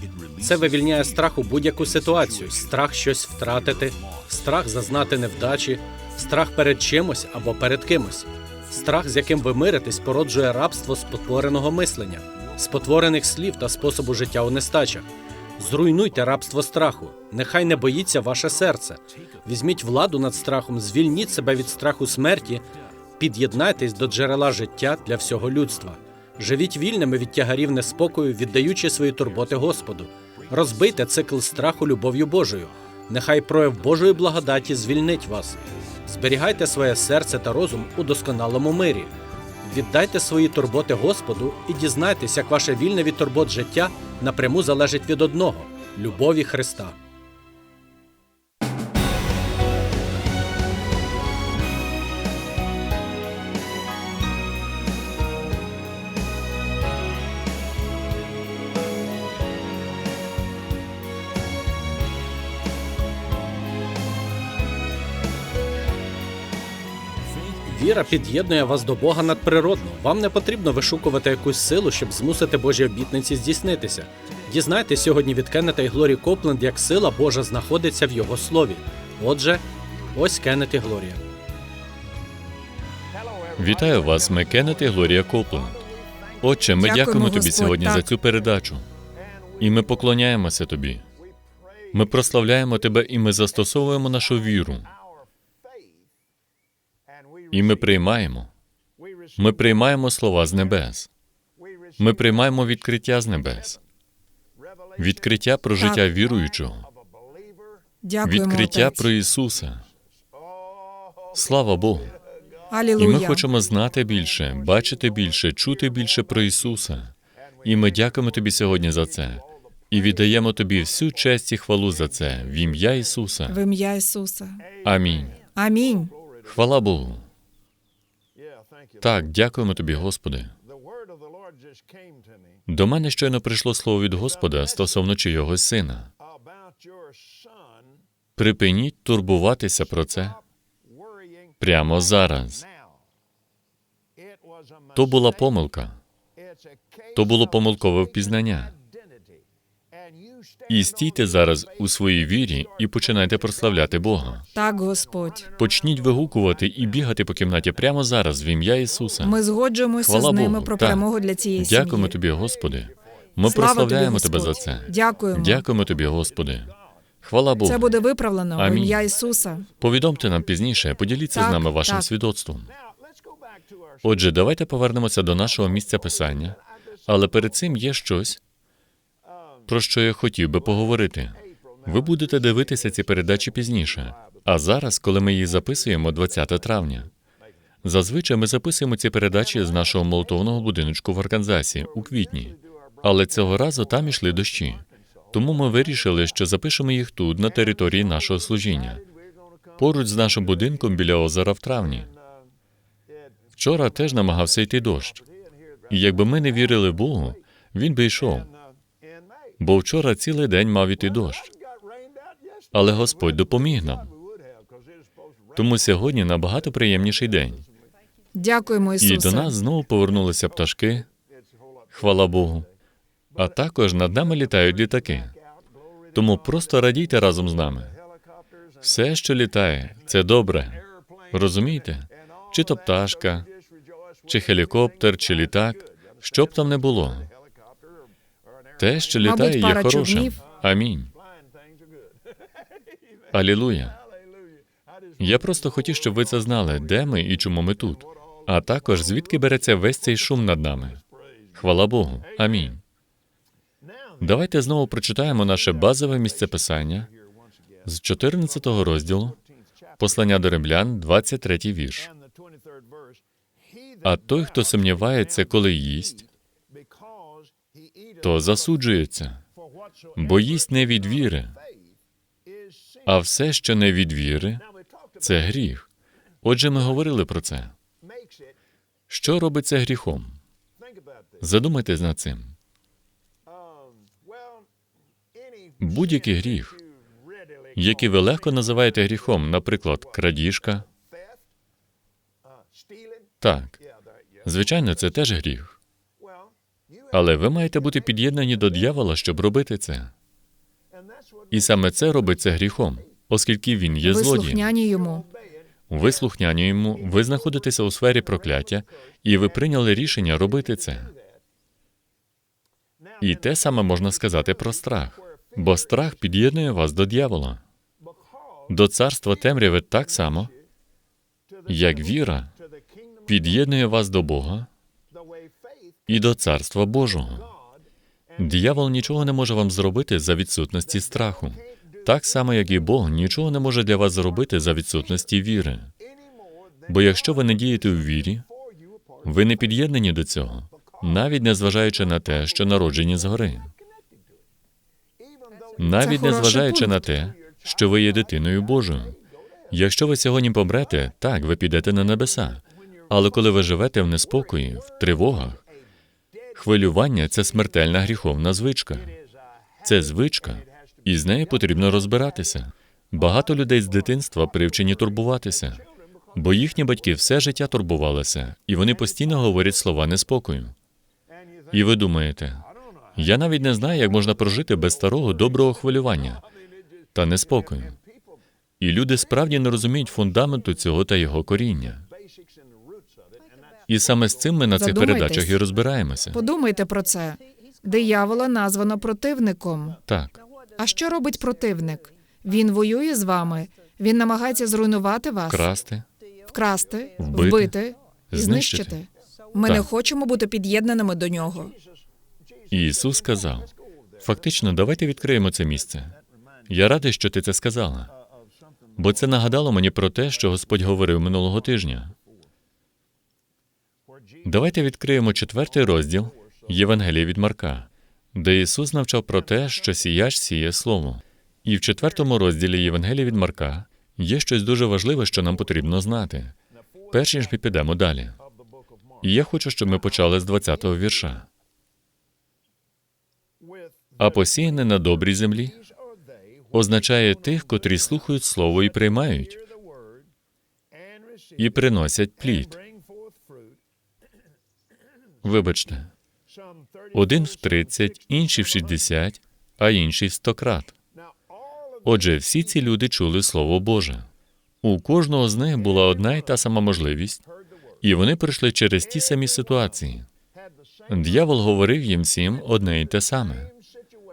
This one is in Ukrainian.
Це вивільняє страх у будь-яку ситуацію, страх щось втратити, страх зазнати невдачі, страх перед чимось або перед кимось. Страх, з яким ви миритесь, породжує рабство спотвореного мислення, спотворених слів та способу життя у нестачах. Зруйнуйте рабство страху. Нехай не боїться ваше серце. Візьміть владу над страхом, звільніть себе від страху смерті, під'єднайтесь до джерела життя для всього людства. Живіть вільними від тягарів неспокою, віддаючи свої турботи Господу. Розбийте цикл страху любов'ю Божою. Нехай прояв Божої благодаті звільнить вас. Зберігайте своє серце та розум у досконалому мирі. Віддайте свої турботи Господу і дізнайтесь, як ваше вільне від турбот життя напряму залежить від одного любові Христа. Віра під'єднує вас до Бога надприродно. Вам не потрібно вишукувати якусь силу, щоб змусити Божі обітниці здійснитися. Дізнайтесь сьогодні від Кеннета і Глорі Копленд, як сила Божа знаходиться в його слові. Отже, ось Кеннет і Глорія. Вітаю вас, ми Кеннет і Глорія Копленд. Отче, ми Дякуємо, дякуємо тобі Господь, сьогодні так. за цю передачу. І ми поклоняємося тобі. Ми прославляємо тебе і ми застосовуємо нашу віру. І ми приймаємо. Ми приймаємо слова з небес. Ми приймаємо відкриття з небес. Відкриття про життя віруючого. Дякуємо, Відкриття Отець. про Ісуса. Слава Богу. І ми хочемо знати більше, бачити більше, чути більше про Ісуса. І ми дякуємо Тобі сьогодні за це. І віддаємо Тобі всю честь і хвалу за це в ім'я Ісуса. В ім'я Ісуса. Амінь. Амінь. Хвала Богу. Так, дякуємо Тобі, Господи. До мене щойно прийшло слово від Господа стосовно чийогось сина. Припиніть турбуватися про це прямо зараз. То була помилка, то було помилкове впізнання. І стійте зараз у своїй вірі і починайте прославляти Бога. Так, Господь. Почніть вигукувати і бігати по кімнаті прямо зараз в ім'я Ісуса. Ми згоджуємося Хвала з ними Богу. про Так. перемогу для цієї сім'ї. Дякуємо тобі, Господи. Ми Слава прославляємо тобі, тебе за Господь. це. Дякуємо. Дякуємо тобі, Господи. Хвала Богу. Це буде виправлено в Амінь. ім'я Ісуса. Повідомте нам пізніше, поділіться Так, з нами вашим так. свідоцтвом. Отже, давайте повернемося до нашого місця писання, але перед цим є щось, про що я хотів би поговорити. Ви будете дивитися ці передачі пізніше. А зараз, коли ми її записуємо 20 травня. Зазвичай ми записуємо ці передачі з нашого молотовного будиночку в Арканзасі у квітні. Але цього разу там ішли дощі. Тому ми вирішили, що запишемо їх тут, на території нашого служіння, поруч з нашим будинком біля озера в травні. Вчора теж намагався йти дощ. І якби ми не вірили Богу, він би йшов. Бо вчора цілий день мав іти дощ. Але Господь допоміг нам. Тому сьогодні набагато приємніший день. Дякуємо, І до нас знову повернулися пташки. Хвала Богу. А також над нами літають літаки. Тому просто радійте разом з нами. Все, що літає, це добре. Розумієте? Чи то пташка, чи хелікоптер, чи літак, що б там не було. Те, що літає, є хорошим. Амінь. Алілуя. Я просто хотів, щоб ви це знали, де ми і чому ми тут. А також звідки береться весь цей шум над нами. Хвала Богу. Амінь. Давайте знову прочитаємо наше базове місце писання з 14 розділу, послання до римлян, 23 вірш. А той, хто сумнівається, коли їсть, то засуджується, бо їсть не від віри, а все, що не від віри, це гріх. Отже, ми говорили про це. Що робиться гріхом? Задумайтесь над цим. Будь-який гріх, який ви легко називаєте гріхом, наприклад, крадіжка. Так, Звичайно, це теж гріх. Але ви маєте бути під'єднані до дьявола, щоб робити це. І саме це робиться гріхом, оскільки він є Ви злодієм. слухняні йому. Ви слухняні йому, ви знаходитеся у сфері прокляття, і ви прийняли рішення робити це. І те саме можна сказати про страх, бо страх під'єднує вас до дьявола, до царства темряви так само, як віра під'єднує вас до Бога і до царства Божого. Диявол нічого не може вам зробити за відсутності страху, так само, як і Бог нічого не може для вас зробити за відсутності віри. Бо якщо ви не дієте у вірі, ви не під'єднані до цього, навіть не зважаючи на те, що народжені згори. Навіть не хороший зважаючи пункт. на те, що ви є дитиною Божою. Якщо ви сьогодні помрете, так, ви підете на небеса. Але коли ви живете в неспокої, в тривогах, хвилювання це смертельна гріховна звичка. Це звичка, і з нею потрібно розбиратися. Багато людей з дитинства привчені турбуватися, бо їхні батьки все життя турбувалися, і вони постійно говорять слова неспокою. І ви думаєте, я навіть не знаю, як можна прожити без старого доброго хвилювання та неспокою. І люди справді не розуміють фундаменту цього та його коріння. І саме з цим ми на цих Задумайтесь. передачах і розбираємося. Подумайте про це. Диявола названо противником. Так, А що робить противник? Він воює з вами. Він намагається зруйнувати вас, красти, вкрасти, Вбити, вбити, і знищити. знищити. Ми Так. не хочемо бути під'єднаними до нього. І Ісус сказав: фактично, давайте відкриємо це місце. Я радий, що ти це сказала. Бо це нагадало мені про те, що Господь говорив минулого тижня. Давайте відкриємо четвертий розділ Євангелія від Марка, де Ісус навчав про те, що сіяч сіє слово. І в четвертому розділі Євангелія від Марка є щось дуже важливе, що нам потрібно знати, перш ніж ми підемо далі. І я хочу, щоб ми почали з 20-го вірша. А посіяне на добрій землі означає тих, котрі слухають слово і приймають, і приносять плід. Вибачте, один в 30, інший в 60, а інший в 100 крат. Отже, всі ці люди чули Слово Боже. У кожного з них була одна і та сама можливість, і вони пройшли через ті самі ситуації. Д'явол говорив їм всім одне і те саме.